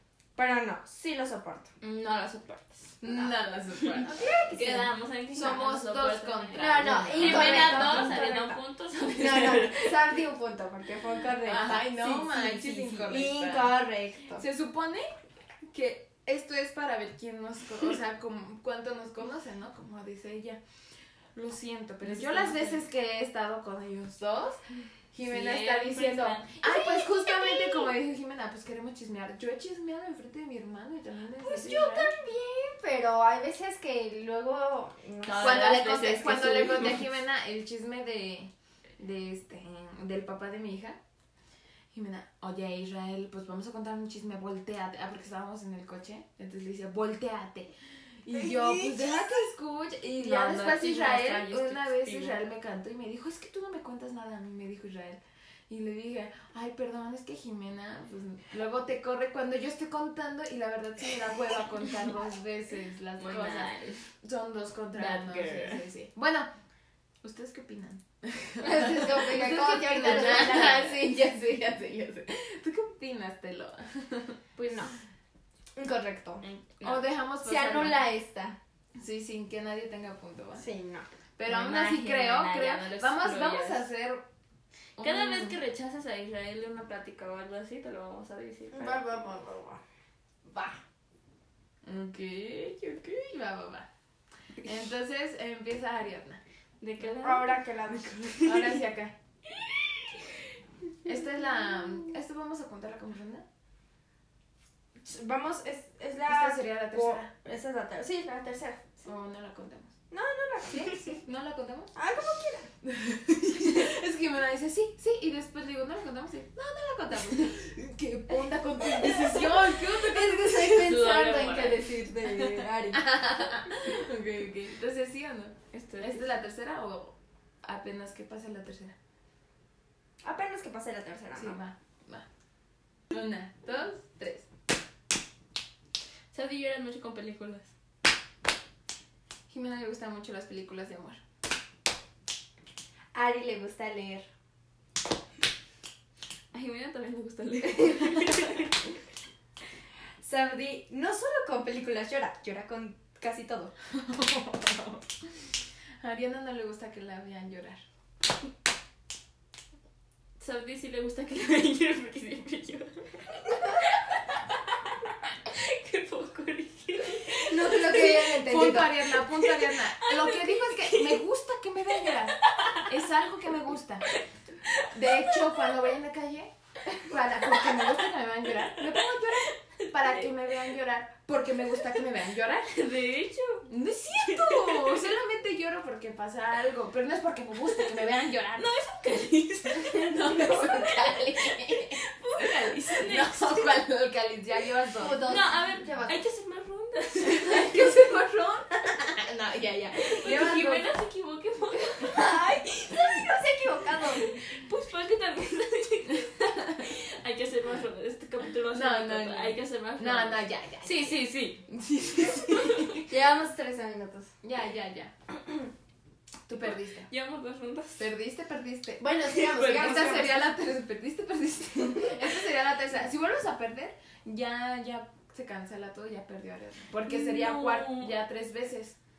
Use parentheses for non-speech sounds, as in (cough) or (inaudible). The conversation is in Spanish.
Pero no, sí lo soporto. No lo soportes. No las soportes. Quedamos en que Somos no lo dos soporto. contra No, no, En vez de incorrecto, a dos, había incorrecto. no puntos. No, no, Sam dio un punto porque fue correcto. Ay, no manches, incorrecta. Incorrecto. Se supone que esto es para ver quién nos, co- o sea, como- cuánto nos conocen, ¿no? Como dice ella. Lo siento, pero yo las veces que he estado con ellos dos, Jimena está Siempre diciendo, están, ay, pues justamente como dijo Jimena, pues queremos chismear. Yo he chismeado enfrente de mi hermano y también de Pues yo Pero hay veces que luego. no Todas Cuando le las veces conté, que cuando le subimos. conté a Jimena el chisme de, de este, del papá de mi hija, Jimena, oye Israel, pues vamos a contar un chisme, volteate, ah, porque estábamos en el coche, entonces le dice, volteate. Y yo, pues deja que escuche. Y ya No, no, después sí, no, está, Israel, yo estoy una vez testigo. Israel me cantó y me dijo, es que tú no me cuentas nada a mí, me dijo Israel. Y le dije, ay, perdón, es que Jimena, pues luego te corre cuando yo estoy contando y la verdad sí me da hueva contar dos veces las Muy cosas. mal. Son dos contra Bad uno. girl. Sí, sí, sí. Bueno, ¿ustedes qué opinan? (laughs) Es como que acabo de ahorita lo (laughs) voy a hablar. Ah, sí, ya sé, ya sé, ya sé. ¿Tú qué opinas, Telo? Pues no. Incorrecto. O dejamos Eh, Se pasarlo. anula esta. Sí, sin que nadie tenga punto, ¿va? Sí, no. Pero aún Imagina, así creo, ya creo. no lo vamos, excluyas. vamos a hacer. Cada un- vez que rechazas a Israel de una plática o algo así, te lo vamos a decir. Va, va, va, va, va. Va. Ok, ok, va, va, va. Entonces empieza Ariadna. ¿De qué lado? Ahora que la Ahora sí acá. Esta es la. ¿Esta vamos a contarla como ronda? Vamos, es, es la. Esta sería la tercera. Cu- Esta es la tercera. Sí, la tercera. ¿O no la contamos? No, la- sí, sí. ¿No la contamos? Ah, ¿cómo Es que Jimena dice, sí, sí, y después le digo, no la contamos, y no, no la contamos. (laughs) ¿Qué onda con tu decisión? ¿Qué onda? Es que estoy pensando en Sudadera. qué decir de Ari. Ok, ok. Entonces, ¿sí o no? Esto ¿Esta es. es la tercera o apenas que pase la tercera? Apenas que pase la tercera, Sí, ¿no? va, va. Una, dos, tres. Sadie llora mucho con películas. Jimena le gustan mucho las películas de amor. Ari le gusta leer. A Jimena también le gusta leer. (laughs) Sabdi no solo con películas llora, llora con casi todo. A Ariana no le gusta que la vean llorar. Sabdi sí le gusta que le vean llorar porque siempre llora. (laughs) Qué poco original. No creo (laughs) que hayan Punto entendido. Ariana, punto Ariana. (laughs) Lo que digo es que me gusta que me vean llorar. Es algo que me gusta. De hecho, cuando voy en la calle, para, porque me gusta que me vean llorar, me pongo a llorar para que me vean llorar. Porque me gusta que me vean llorar. (laughs) De hecho, No es cierto. Solamente lloro porque pasa algo. Pero no es porque me gusta que me vean llorar. No, no (laughs) me focalicen en eso. cuando el cáliz ya llevas dos. Puto. No, a ver, Ya va. hay que hacer más rondas. ¿Qué es el marrón? (laughs) No, ya, ya. Porque Llevas dos. Jimena se equivoque. porque- Ay, Sabdi no se ha equivocado. Pues porque también. (laughs) hay que hacer más rondas. Este capítulo va a ser No, muy no, corto. no. Hay que hacer más No, rondas. no, ya, ya. Sí, sí, sí. Llevamos 13 minutos. Ya, ya, ya. Tú perdiste. Llevamos dos rondas. Perdiste, perdiste. Pues, Bueno, sigamos, Porque sigamos. Esta sigamos. sería la tercera. Perdiste, perdiste. Esta sería la tercera. Si vuelves a perder, ya, ya se cancela todo, ya perdió Ariadna. Porque sería No. cuar- ya tres veces.